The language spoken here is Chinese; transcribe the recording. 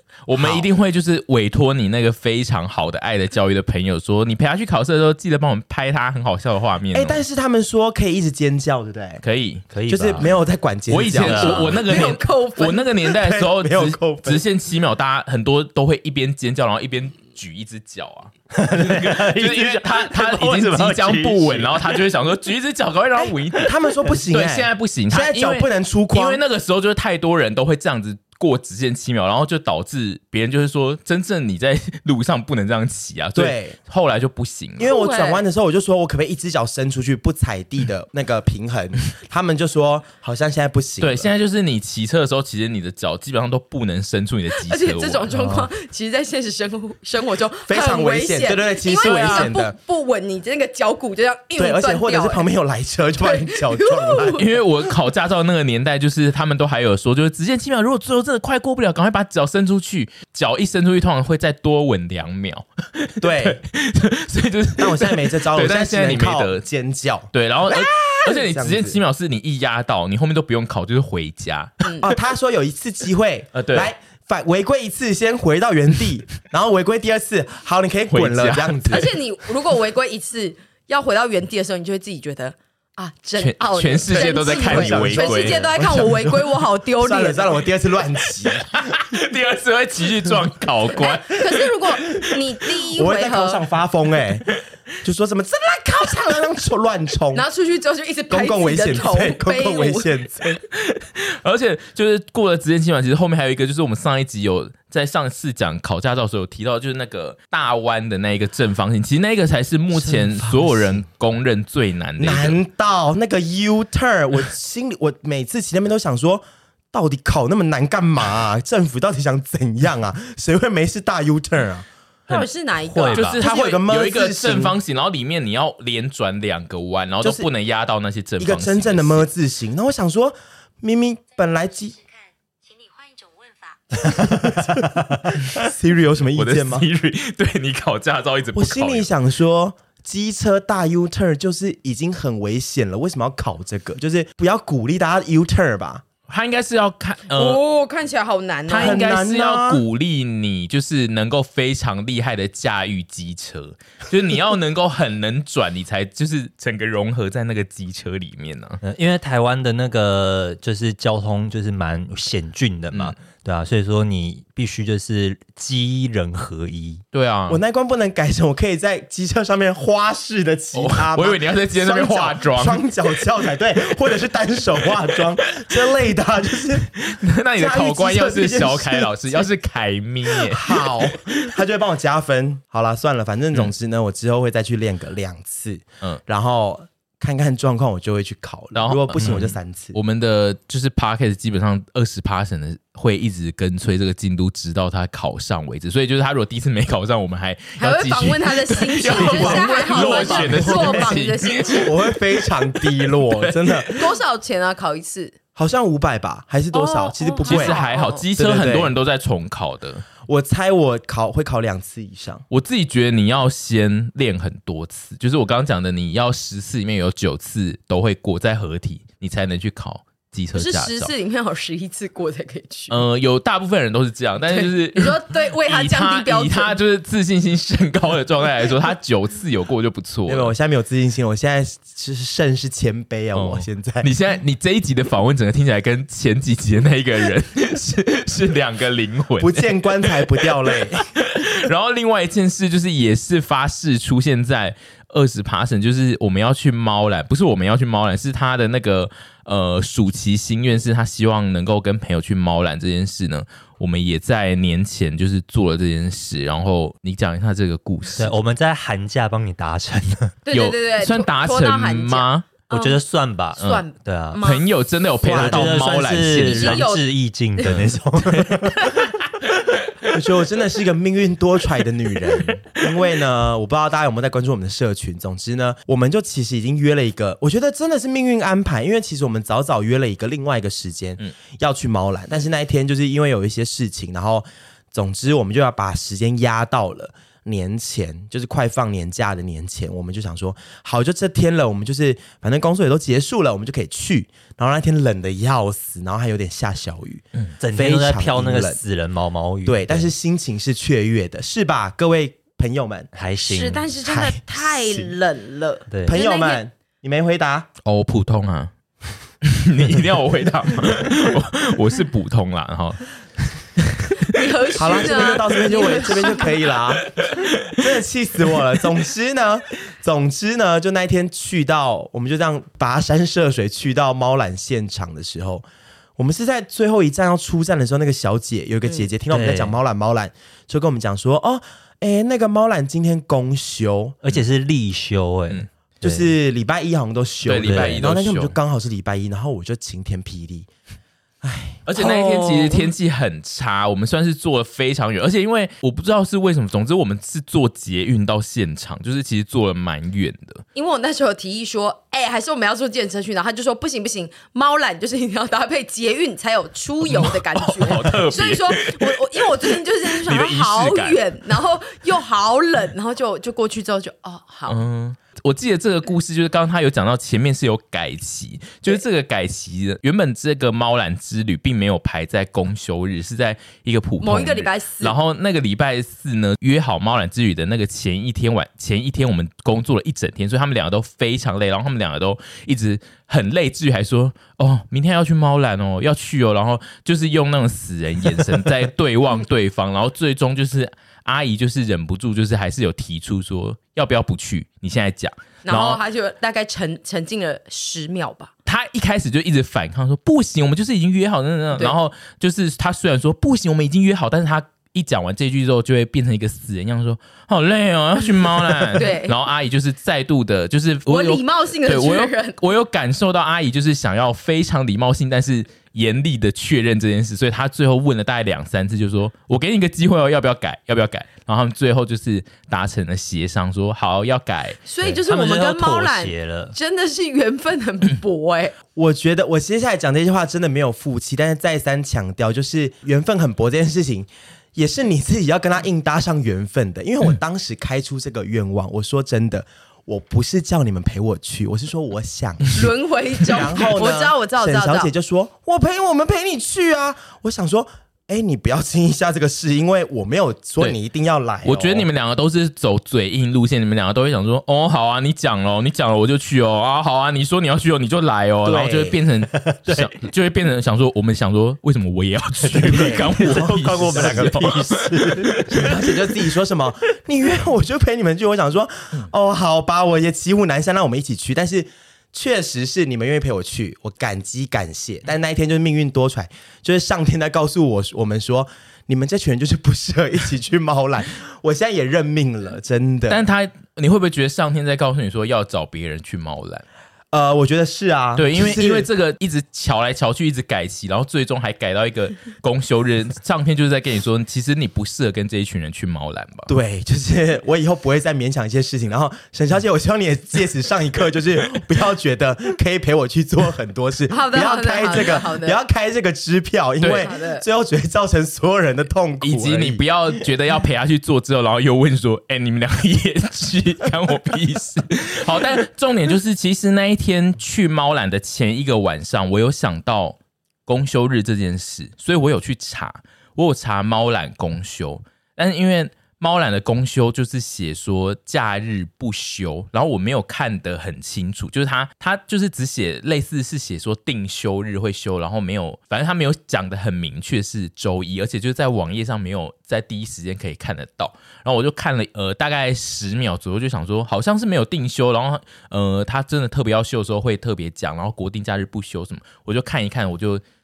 我们一定会就是委托你那个非常好的爱的教育的朋友说，你陪他去考试的时候，记得帮我们拍他很好笑的画面、哦。哎、但是他们说可以一直尖叫，对不对？可以。可以吧，就是没有在管尖叫。我以前啊我我那个 没有年扣分我那个年代的时候，对 没有直扣分直线七秒，大家很多都会一边尖叫，然后一边举一只脚啊， 就是因为他他已经即将不稳，然后他就会想说举一只脚，赶快让他稳一 点。他们说不行、对，哎现在不行，现他在因脚为不能出框，因为那个时候就是太多人都会这样子过直线七秒，然后就导致别人就是说，真正你在路上不能这样骑啊，所以对后来就不行因了。为我转弯的时候，我就说我可不可以一只脚伸出去不踩地的那个平衡，他们就说好像现在不行了。对，现在就是你骑车的时候，其实你的脚基本上都不能伸出你的而机车弯，且这种状况，其实，在现实生活生活中啊非常很危危险对对对其实是因为危险你的的不不稳，你那个脚骨就这样硬对，而且断或者掉欸是旁边有来车就把你脚撞烂。 因为我考驾照那个年代，就是他们都还有说，就是直线七秒，如果最后真的快过不了，赶快把脚伸出去，脚一伸出去，通常会再多稳两秒， 对，所以就是但我现在没这招，对我但现是现在在你只没能靠得尖叫。对，然后而而且你这样直线子七秒是你一压到，你后面都不用考，就是回家。 哦，他说有一次机会，呃对来反违规一次，先回到 原地，然后违规第二次，好，你可以滚了回这家样子。而且你如果违规一次，要回到原地的时候，你就会自己觉得。啊，真全傲人，全世界都在看你违规全世界都在看我违规，我好丢算了脸。啊算了，我第二次乱骑，啊 第二次会持续撞考官，可是如果你第一我会回在考场合，发疯哎、 就说什么这烂考场，然后冲乱冲然，后出去之后就一直公拍共自危己险的头罪，公飞共危舞，险罪， 而且就是过了职业期满，其实后面还有一个，就是我们上一集有在上次讲考驾照的时候有提到，就是那个大弯的那一个正方形，其实那个才是目前所有人公认最难的一个。难道那个 U turn？我心里我每次骑那边都想说，到底考那么难干嘛、啊？政府到底想怎样啊？谁会没事大 U turn 啊？到底是哪一会个？就吧是它就会是有一个么有一个字形正方形，然后里面你要连转两个弯，然后都就是不能压到那些正一方个形。真正的么字形。那我想说，明明本来试机试看，请你换一种问法。 Siri 有什么意 我的见吗？ Siri 对你考驾照一直不我考心里想说，机车大 U turn 就是已经很危险了，为什么要考这个？就是不要鼓励大家 U turn 吧。他应该是要看呃，哦，看起来好难他哦应。该是很难要啊鼓励你，就是能够非常厉害的驾驭机车， 就是你要能够很能转，你才就是整个融合在那个机车里面啊呢、呃因为台湾的那个就是交通就是蛮险峻的嘛，对啊，所以说你必须就是机人合一，对啊我，那一关不能改成我可以在机车上面花式的骑它哦吗、我以为你要在机车上面化妆啊双脚双脚翘起来，对，或者是单手化妆这类的啊、就是 那你的考官要是小凯老师，驾要驭机车这件事是凯咪耶， 好，他就会帮我加分。好啦，算了，反正总之呢，我之后会再去练个两次，嗯嗯，然后看看状况，我就会去考然了。后嗯如果不行，我就三次。 我们的就是 p a r k e t 基本上二十 p a s 的会一直跟催这个进度，直到他考上为止。所以就是他如果第一次没考上，我们还还要继会续访问他的心情， 要就是现在还好落吗？选的心情落榜的心情， 我会非常低落，真的，多少钱啊？考一次？好像五百吧，还是多少？哦其实不其贵实，还好，哦机车对对对很多人都在重考的。我猜我考会考两次以上。我自己觉得你要先练很多次，就是我刚刚讲的，你要十次里面有九次都会过在合体，你才能去考机车不是驾十照次。里面有十一次过才可以去。呃，有大部分人都是这样，但是就是你说对，为他以降低标以他准，就是自信心甚高的状态来说，他九次有过就不错 因为了。我现在没有自信心，我现在是甚是谦卑啊！哦我现在你现在你这一集的访问，整个听起来跟前几集的那一个人是是两个灵魂。不见棺材不掉泪， 然后另外一件事就是，也是发誓出现在二十 p a 就是我们要去猫缆，不是我们要去猫缆，是他的那个呃暑期心愿，是他希望能够跟朋友去猫缆这件事呢。我们也在年前就是做了这件事，然后你讲一下这个故对，事，我们在寒假帮你达成了，对对对对，算拖达拖到寒成假？吗？嗯我觉得算吧，嗯算对啊，吗朋友真的有陪他我到觉得猫缆算已线上是经仁有至义尽的那种。 我觉得我真的是一个命运多舛的女人，因为呢，我不知道大家有没有在关注我们的社群。总之呢，我们就其实已经约了一个，我觉得真的是命运安排，因为其实我们早早约了一个另外一个时间，要去猫兰，但是那一天就是因为有一些事情，然后总之我们就要把时间压到了。年前就是快放年假的年前，我们就想说，好，就这天了，我们就是反正工作也都结束了，我们就可以去。然后那天冷的要死，然后还有点下小雨，整天都在非常飘那个冷死人毛毛雨。对，但是心情是雀跃的，是吧，各位朋友们？还行，是，但是真的还太行冷了。对，朋友就那们，你没回答，哦，普通啊。 你一定要我回答吗？ 我我是普通啦，然后你何须好了，这边就呢？到这边就我这边就可以了啊，真的气死我了。总之呢，总之呢，就那一天去到，我们就这样跋山涉水去到猫缆现场的时候。我们是在最后一站要出站的时候，那个小姐有一个姐姐听到我们在讲对猫缆猫缆，就跟我们讲说：“哦，哎，那个猫缆今天公休，而且是立休哎、嗯就对是礼拜一好像都休，对对不礼拜对一都然后那天我们休就刚好是礼拜一，然后我就晴天霹雳，而且那一天其实天气很差，我们算是坐了非常远，而且因为我不知道是为什么，总之我们是坐捷运到现场，就是其实坐了蛮远 的。因为我那时候有提议说，哎、还是我们要坐健身去，然后他就说不行不行，猫缆 就是一定要搭配捷运才有出游的感觉，好特别所以说我我因为我最近就是想你的到仪式好感远，然后又好冷，然后就就过去之后就哦好，嗯，我记得这个故事就是刚刚他有讲到前面是有改期，就是这个改期的原本这个猫缆之旅并没有排在公休日，是在一个普通某一个日礼拜四然后那个礼拜四呢，约好猫缆之旅的那个前一天晚前一天我们工作了一整天，所以他们两个都非常累，然后他们两个都一直很累，至于还说哦，明天要去猫缆哦，要去哦，然后就是用那种死人眼神在对望对方，然后最终就是阿姨就是忍不住，就是还是有提出说要不要不去，你现在讲，然后他就大概沉沉浸了十秒吧。他一开始就一直反抗说不行，我们就是已经约好那那，对然后就是他虽然说不行，我们已经约好，但是他一讲完这句之后，就会变成一个死人样说好累哦，要去猫 了。对然后阿姨就是再度的，就是我有礼貌性的对我确有认，我有感受到阿姨就是想要非常礼貌性，但是严厉的确认这件事，所以她最后问了大概两三次，就说我给你一个机会哦，要不要改？要不要改？然后他们最后就是达成了协商说好要改。所以就是他我们们跟就猫妥懒协了。真的是缘分很薄哎、我觉得我接下来讲这些话真的没有负气，但是再三强调，就是缘分很薄这件事情，也是你自己要跟他硬搭上缘分的。因为我当时开出这个愿望，我说真的，我不是叫你们陪我去，我是说我想去。轮回中。然后呢我知道，我知道，我知沈道，小我姐知道。就说：“我陪我们陪你去啊。”我想说。哎，你不要轻易下这个事，因为我没有说对你一定要来哦、我觉得你们两个都是走嘴硬路线，你们两个都会想说，哦，好啊，你讲咯，你讲了我就去哦，啊，好啊，你说你要去哦，你就来哦，对然后就会变 成想，就会变成想说，我们想说，为什么我也要去？关我屁关我们两个屁事！而且就自己说什么， 你约我就陪你们去。我想说，哦，好吧，我也骑虎难下，那我们一起去。但是确实是你们愿意陪我去，我感激感谢。但那一天就是命运多舛，就是上天在告诉我我们说，你们这群人就是不适合一起去猫缆。我现在也认命了，真的。但是他，你会不会觉得上天在告诉你说要找别人去猫缆？呃，我觉得是啊，对，因为、就是因为这个一直瞧来瞧去，一直改期，然后最终还改到一个公休日，上天就是在跟你说，其实你不适合跟这一群人去猫缆吧？对，就是我以后不会再勉强一些事情。然后沈小姐，我希望你也借此上一课，就是不要觉得可以陪我去做很多事，好的不要好的开好这的个，好的不要开这个支票，因对为好的最后只会造成所有人的痛苦而已，以及你不要觉得要陪他去做之后，然后又问说：“哎、你们两个也去， 干我屁事？”好，但重点就是，其实那一天去猫缆的前一个晚上，我有想到公休日这件事，所以我有去查，我有查猫缆公休，但是因为猫缆的公休就是写说假日不休，然后我没有看得很清楚，就是他他就是只写类似是写说定休日会休，然后没有，反正他没有讲的很明确是周一，而且就是在网页上没有在第一时间可以看得到。然后我就看了呃大概十秒左右，就想说好像是没有定休，然后呃他真的特别要休的时候会特别讲，然后国定假日不休什么，我就看一看，我就